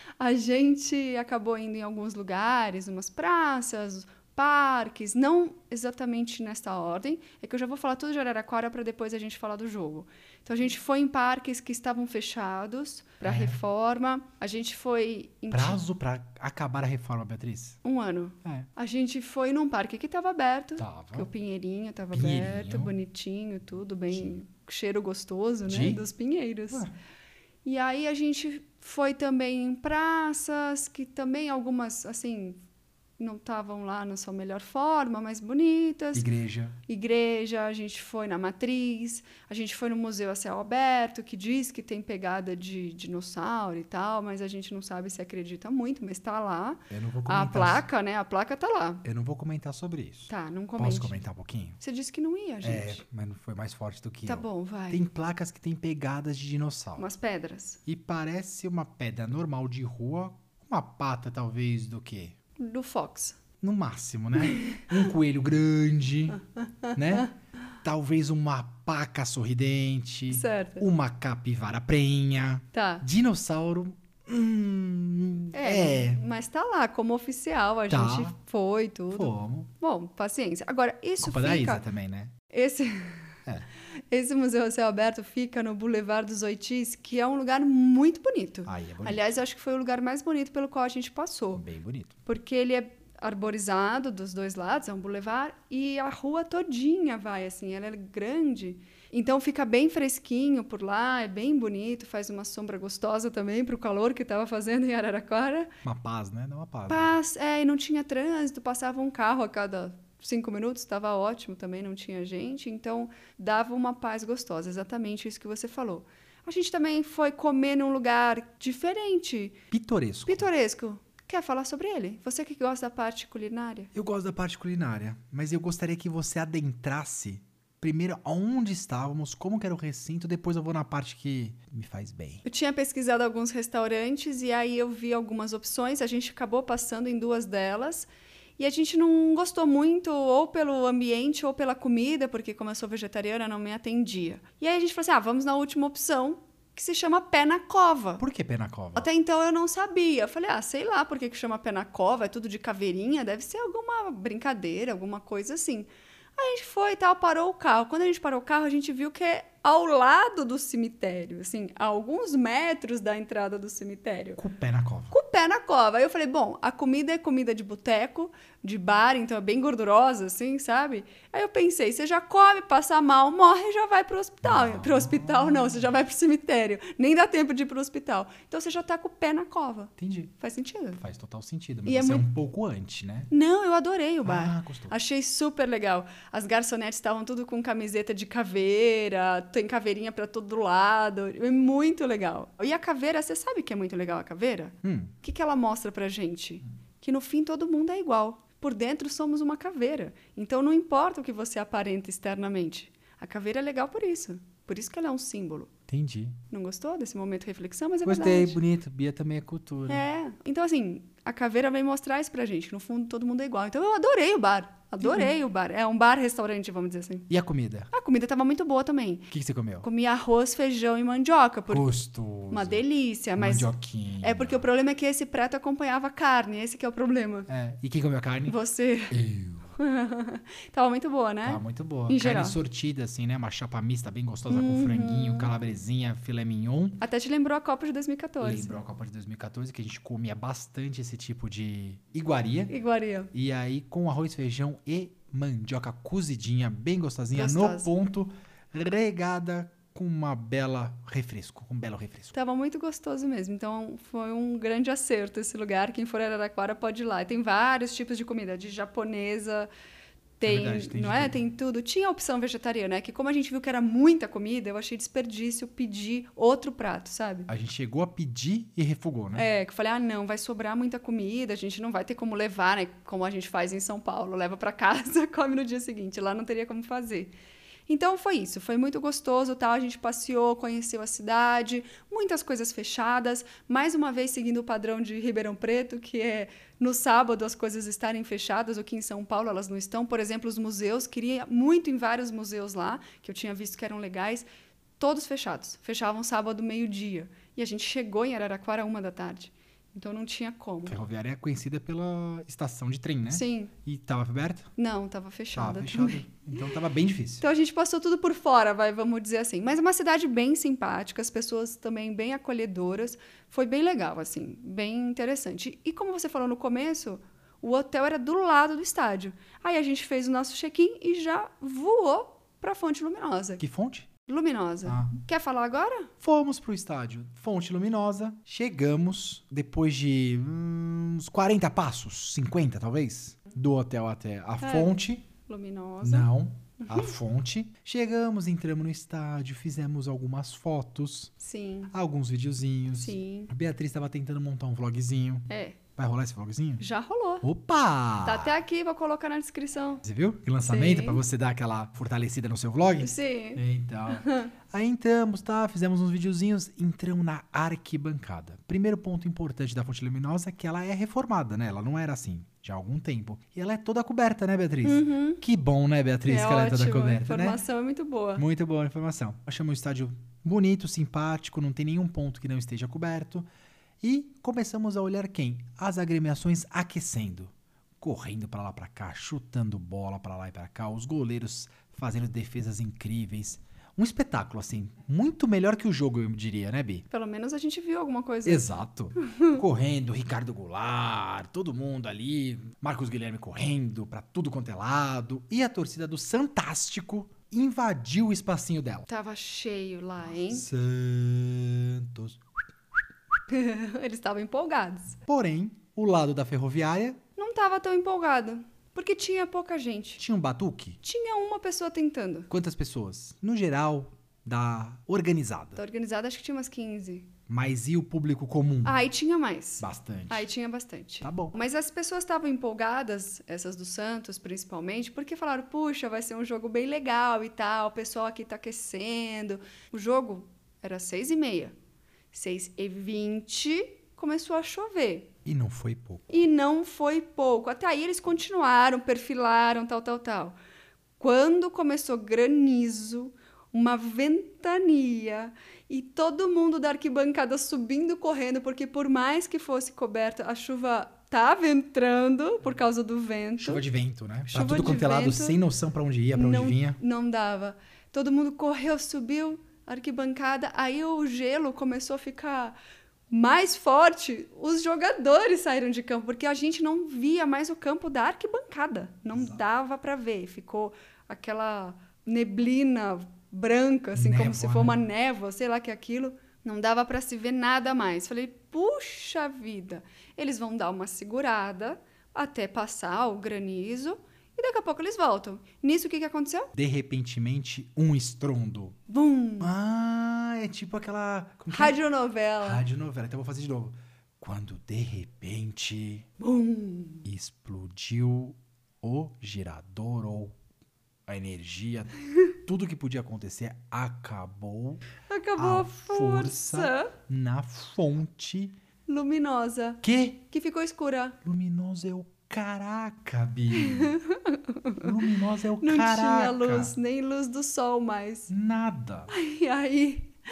A gente acabou indo em alguns lugares, umas praças, parques, não exatamente nessa ordem. É que eu já vou falar tudo de Araraquara para depois a gente falar do jogo. Então a gente foi em parques que estavam fechados para reforma. A gente foi em Prazo pra acabar a reforma, Beatriz? um ano. É. A gente foi num parque que estava aberto, que é o Tava. Pinheirinho estava Tá. Pinheirinho. aberto, bonitinho, tudo bem, cheiro gostoso, né, De- dos pinheiros. Ah. E aí a gente foi também em praças que também algumas assim não estavam lá na sua melhor forma, mas bonitas. Igreja. Igreja, a gente foi na Matriz, a gente foi no Museu a Céu Aberto, que diz que tem pegada de dinossauro e tal, mas a gente não sabe se acredita muito, mas está lá. Eu não vou comentar. A placa, né? A placa tá lá. Eu não vou comentar sobre isso. Tá, não comente. Posso comentar um pouquinho? Você disse que não ia, gente. É, mas não foi mais forte do que tá eu. bom, vai. Tem placas que tem pegadas de dinossauro. Umas pedras. E parece uma pedra normal de rua, uma pata talvez do quê? Do Fox. No máximo, né? Um coelho grande, né? talvez uma paca sorridente, Certo. uma capivara prenha, Tá. dinossauro. Hum, É, é. Mas tá lá, como oficial, a Tá. gente foi, tudo. Fomos. Bom, paciência. Agora, isso Culpa da fica. Isa também, né? Esse, É. esse Museu a Céu Aberto fica no Boulevard dos Oitis, que é um lugar muito bonito. Aí é bonito. Aliás, eu acho que foi o lugar mais bonito pelo qual a gente passou. Bem bonito. Porque ele é arborizado dos dois lados, é um boulevard, e a rua todinha vai, assim, ela é grande. Então fica bem fresquinho por lá, é bem bonito, faz uma sombra gostosa também para o calor que estava fazendo em Araraquara. Uma paz, né? Dá uma paz. né? Paz, é, e não tinha trânsito, passava um carro a cada cinco minutos, estava ótimo também, não tinha gente, então dava uma paz gostosa, exatamente isso que você falou. A gente também foi comer num lugar diferente, Pitoresco. pitoresco. Quer falar sobre ele? Você que gosta da parte culinária? Eu gosto da parte culinária, mas eu gostaria que você adentrasse primeiro aonde estávamos, como que era o recinto, depois eu vou na parte que me faz bem. Eu tinha pesquisado alguns restaurantes e aí eu vi algumas opções, a gente acabou passando em duas delas. E a gente não gostou muito, ou pelo ambiente, ou pela comida, porque como eu sou vegetariana, não me atendia. E aí a gente falou assim: ah, vamos na última opção, que se chama Pé na Cova. Por que pé na cova? Até então eu não sabia. Eu falei, ah, sei lá por que, que chama pé na cova, é tudo de caveirinha, deve ser alguma brincadeira, alguma coisa assim. Aí a gente foi e tal, parou o carro. Quando a gente parou o carro, a gente viu que é ao lado do cemitério, assim, a alguns metros da entrada do cemitério. Com o pé na cova. Com o pé na cova. Aí eu falei, bom, a comida é comida de boteco, de bar, então é bem gordurosa, assim, sabe? Aí eu pensei, você já come, passa mal, morre e já vai pro hospital. Ah. Pro hospital não, você já vai pro cemitério. Nem dá tempo de ir pro hospital. Então você já tá com o pé na cova. Entendi. Faz sentido? Faz total sentido, mas E é você é, muito- um pouco anti, né? Não, eu adorei o bar. Ah, gostou. Achei super legal. As garçonetes estavam tudo com camiseta de caveira, tem caveirinha pra todo lado. É muito legal. E a caveira, você sabe que é muito legal a caveira? Hum, O que, que ela mostra pra gente? Que no fim todo mundo é igual. Por dentro somos uma caveira. Então não importa o que você aparenta externamente. A caveira é legal por isso. Por isso que ela é um símbolo. entendi. Não gostou desse momento de reflexão? Mas é Gostei, verdade. bonito. Bia também é cultura. É. Então, assim, a caveira vem mostrar isso pra gente. No fundo, todo mundo é igual. Então, eu adorei o bar. Adorei Uhum. o bar. É um bar-restaurante, vamos dizer assim. E a comida? A comida tava muito boa também. O que, que você comeu? Comi arroz, feijão e mandioca. Por... Gostoso. Uma delícia, mas... Mandioquinha. É porque o problema é que esse prato acompanhava carne. Esse que é o problema. É, E quem comeu a carne? Você... Eu. tava muito boa, né? Tá muito boa. carne Em geral. Uhum. sortida, assim, né? Uma chapa mista bem gostosa com franguinho, calabresinha, filé mignon. Até te lembrou a Copa de 2014. Lembrou a Copa de 2014 que a gente comia bastante esse tipo de iguaria. Iguaria. E aí, com arroz, feijão e mandioca cozidinha, bem gostosinha, Gostosa. no ponto, regada com uma bela refresco, com um belo refresco. Tava muito gostoso mesmo. Então foi um grande acerto esse lugar. Quem for a Araraquara pode ir lá. E tem vários tipos de comida, de japonesa. Tem, verdade, tem de não é? tudo. Tem tudo. Tinha a opção vegetariana, é que como a gente viu que era muita comida, eu achei desperdício pedir outro prato, sabe? A gente chegou a pedir e refugou, né? É, que eu falei, ah, não, vai sobrar muita comida, a gente não vai ter como levar, né? Como a gente faz em São Paulo, leva pra casa, come no dia seguinte, lá não teria como fazer. Então foi isso, foi muito gostoso, tal, a gente passeou, conheceu a cidade, muitas coisas fechadas, mais uma vez seguindo o padrão de Ribeirão Preto, que é no sábado as coisas estarem fechadas, o que em São Paulo elas não estão, por exemplo, os museus, queria muito em vários museus lá, que eu tinha visto que eram legais, todos fechados. Fechavam sábado, meio-dia. E a gente chegou em Araraquara uma da tarde. Então não tinha como. Ferroviária é conhecida pela estação de trem, né? Sim. E tava aberto? Não, tava Tava fechada. fechado. Então tava bem difícil. Então a gente passou tudo por fora, vai, vamos dizer assim. Mas é uma cidade bem simpática, as pessoas também bem acolhedoras. Foi bem legal, assim, bem interessante. E como você falou no começo, o hotel era do lado do estádio. Aí a gente fez o nosso check-in e já voou pra Fonte Luminosa. Que fonte? Luminosa. Ah. Quer falar agora? Fomos pro estádio Fonte Luminosa, chegamos, depois de hum, uns 40 passos, 50 talvez, do hotel até a É. fonte. Luminosa. Não, Uhum. a fonte. Chegamos, entramos no estádio, fizemos algumas fotos, Sim. alguns videozinhos. Sim. A Beatriz tava tentando montar um vlogzinho. É, Vai rolar esse vlogzinho? já rolou. Opa! Tá até aqui, vou colocar na descrição. Você viu? Que lançamento Sim. pra você dar aquela fortalecida no seu vlog? Sim. Então. Aí entramos, tá? Fizemos uns videozinhos, entramos na arquibancada. Primeiro ponto importante da Fonte Luminosa é que ela é reformada, né? Ela não era assim. já há algum tempo. E ela é toda coberta, né, Beatriz? Que bom, né, Beatriz, Uhum. é que ela é toda ótimo, a coberta, né? informação é muito boa. Muito boa a informação. Achamos um estádio bonito, simpático, não tem nenhum ponto que não esteja coberto. E começamos a olhar quem? As agremiações aquecendo. Correndo pra lá pra cá, chutando bola pra lá e pra cá, os goleiros fazendo defesas incríveis. Um espetáculo, assim, muito melhor que o jogo, eu diria, né, Bi? Pelo menos a gente viu alguma coisa. Exato. correndo, Ricardo Goulart, todo mundo ali, Marcos Guilherme correndo pra tudo quanto é lado. E a torcida do Santástico invadiu o espacinho dela. Tava cheio lá, hein? Santos. Eles estavam empolgados. Porém, o lado da ferroviária Não tava tão empolgado, porque tinha pouca gente. tinha um batuque. Tinha uma pessoa tentando. Quantas pessoas? No geral, da organizada. Tá organizada, acho que tinha umas 15. Mas e o público comum? Aí tinha mais. Bastante. Aí tinha bastante. Tá bom. Mas as pessoas estavam empolgadas, essas do Santos principalmente, porque falaram: puxa, vai ser um jogo bem legal e tal, o pessoal aqui tá aquecendo. O jogo era seis e meia. Seis e vinte começou a chover. E não foi pouco. E não foi pouco. Até aí eles continuaram, perfilaram, tal, tal, tal. Quando começou granizo, uma ventania e todo mundo da arquibancada subindo correndo, porque por mais que fosse coberta, a chuva tava entrando por causa do vento. Chuva de vento, né? Chuva pra tudo de quanto é lado, vento. sem noção pra onde ia, pra onde não, vinha. Não dava. Todo mundo correu, subiu, arquibancada, aí o gelo começou a ficar mais forte. Os jogadores saíram de campo, porque a gente não via mais o campo da arquibancada. Não dava pra ver. Ficou aquela neblina branca, assim, como Névoa, se for né? uma névoa, sei lá que é aquilo. Não dava pra se ver nada mais. Falei, puxa vida, eles vão dar uma segurada até passar o granizo e daqui a pouco eles voltam. Nisso, o que, que aconteceu? De repentemente, um estrondo. Bum! Ah, é tipo aquela. Como que é? Radionovela. Rádio novela. Então eu vou fazer de novo. Quando de repente Bum! explodiu o gerador ou a energia, tudo que podia acontecer acabou Acabou A a força, na fonte luminosa, que que ficou escura. luminosa é o caraca, Bi. luminosa é o Não tinha caraca. luz, nem luz do sol mais. Nada. E aí,